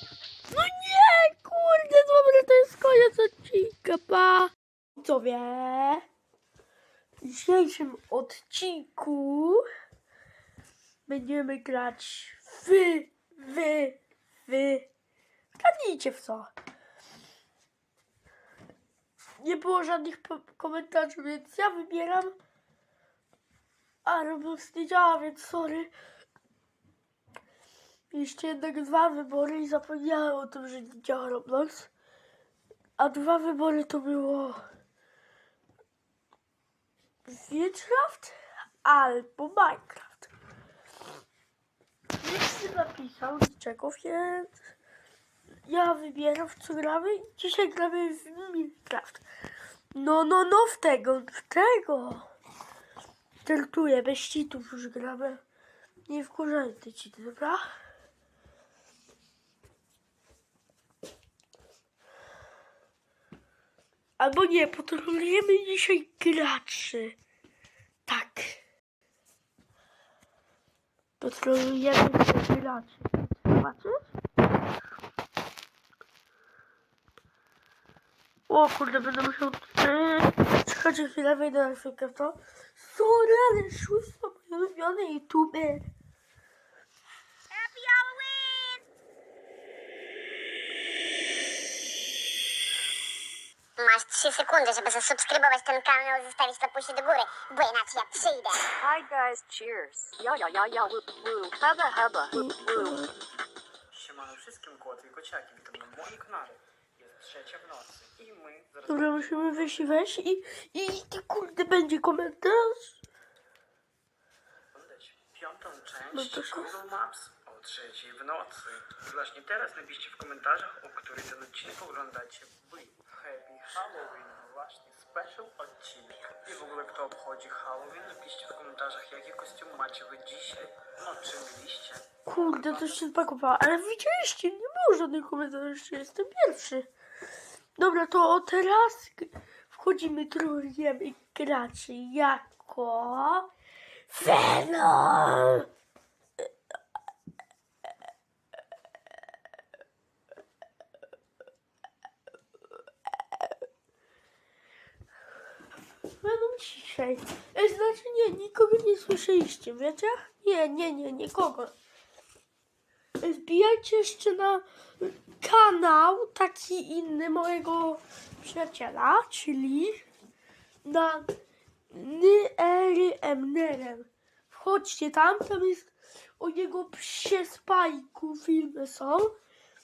atakuj go! hejka, pa! Widzowie, w dzisiejszym odcinku będziemy grać w, w, w, zgadnijcie w co. Nie było żadnych komentarzy, więc ja wybieram. A Roblox nie działa, więc sorry. Jeszcze jednak dwa wybory i zapomniałem o tym, że nie działa Roblox. A dwa wybory to było Minecraft albo Minecraft. Nikt nie napisał niczego, więc ja wybieram w co gramy dzisiaj gramy w Minecraft. No, no, no, w tego, w tego. Startuję, bez cheatów już gramy. Nie wkurzaj te cheaty, dobra? Albo nie, potrolujemy dzisiaj graczy. Tak. Potrolujemy dzisiaj graczy. Zobaczysz? O kurde, będę musiał... Czekajcie chwilę, wejdę na chwilkę w to. Sorry, ale szóstwo mój ulubiony youtuber. Happy Halloween! Masz 3 sekundy, żeby zasubskrybować ten kanał i zostawić lapusie do góry, bo inaczej ja przyjdę. Hi guys, cheers. Ja ja ja ja woo woo. Hubba hubba woo woo. Siemano wszystkim koty i kociaki, witam na moim kanale. Jest trzecia w nocy i my zaraz Dobra, musimy wyjść i wejść i, i, i kurde będzie komentarz. oglądać piątą No część to co? Google Maps o trzeciej w nocy. Właśnie teraz napiszcie w komentarzach, o który ten odcinek oglądacie wy. Halloween, właśnie special odcinek. I w ogóle kto obchodzi Halloween, napiszcie w komentarzach, jaki kostium macie wy dzisiaj. No, czy byliście? Kurde, to się spakowało. Ale widzieliście, nie było żadnych komentarzy, jeszcze jestem pierwszy. Dobra, to teraz wchodzimy, trolujemy graczy jako Venom. Ciszej. E, Znaczy nie, nikogo nie słyszeliście, wiecie? Nie, nie, nie, nikogo. Wbijajcie jeszcze na kanał taki inny mojego przyjaciela, czyli na Emnerem. Wchodźcie tam, tam jest o jego psie spajku filmy są